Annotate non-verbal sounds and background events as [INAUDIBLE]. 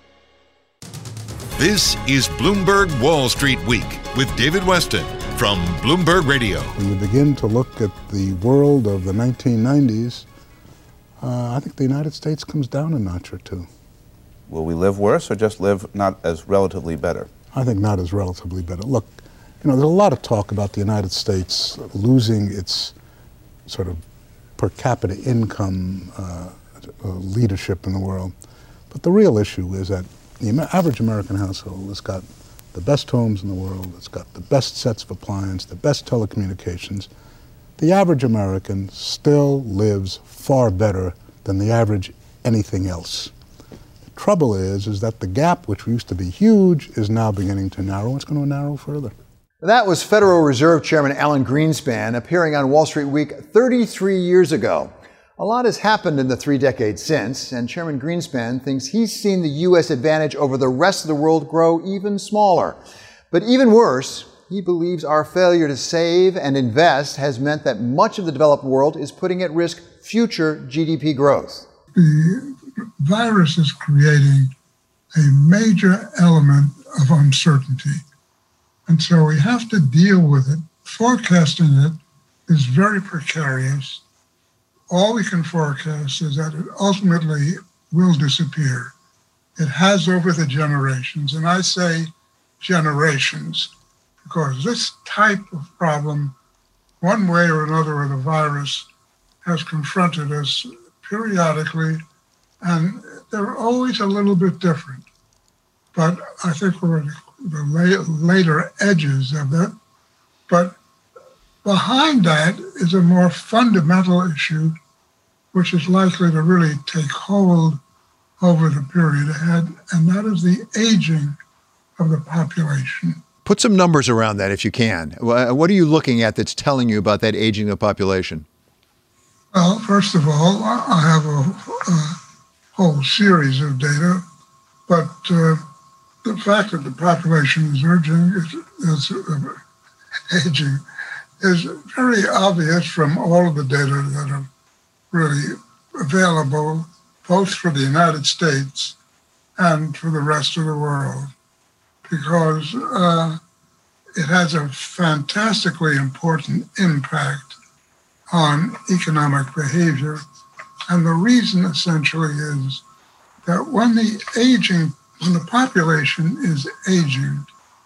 This is Bloomberg Wall Street Week with David Westin from Bloomberg Radio. When you begin to look at the world of the 1990s, uh, I think the United States comes down a notch or two. Will we live worse or just live not as relatively better? I think not as relatively better. Look, you know, there's a lot of talk about the United States losing its sort of per capita income uh, uh leadership in the world. But the real issue is that the average American household has got the best homes in the world, it's got the best sets of appliances, the best telecommunications. The average American still lives far better than the average anything else. The trouble is, is that the gap, which used to be huge, is now beginning to narrow. It's going to narrow further. That was Federal Reserve Chairman Alan Greenspan appearing on Wall Street Week 33 years ago. A lot has happened in the three decades since, and Chairman Greenspan thinks he's seen the U.S. advantage over the rest of the world grow even smaller. But even worse, he believes our failure to save and invest has meant that much of the developed world is putting at risk future GDP growth. The virus is creating a major element of uncertainty. And so we have to deal with it. Forecasting it is very precarious all we can forecast is that it ultimately will disappear. It has over the generations, and I say generations because this type of problem, one way or another, with the virus has confronted us periodically, and they're always a little bit different. But I think we're at the later edges of it. But behind that is a more fundamental issue which is likely to really take hold over the period ahead, and that is the aging of the population. Put some numbers around that if you can. What are you looking at that's telling you about that aging of the population? Well, first of all, I have a, a whole series of data, but uh, the fact that the population is urging is, is uh, [LAUGHS] aging is very obvious from all of the data that are really available, both for the United States and for the rest of the world, because uh, it has a fantastically important impact on economic behavior. And the reason essentially is that when the aging, when the population is aging,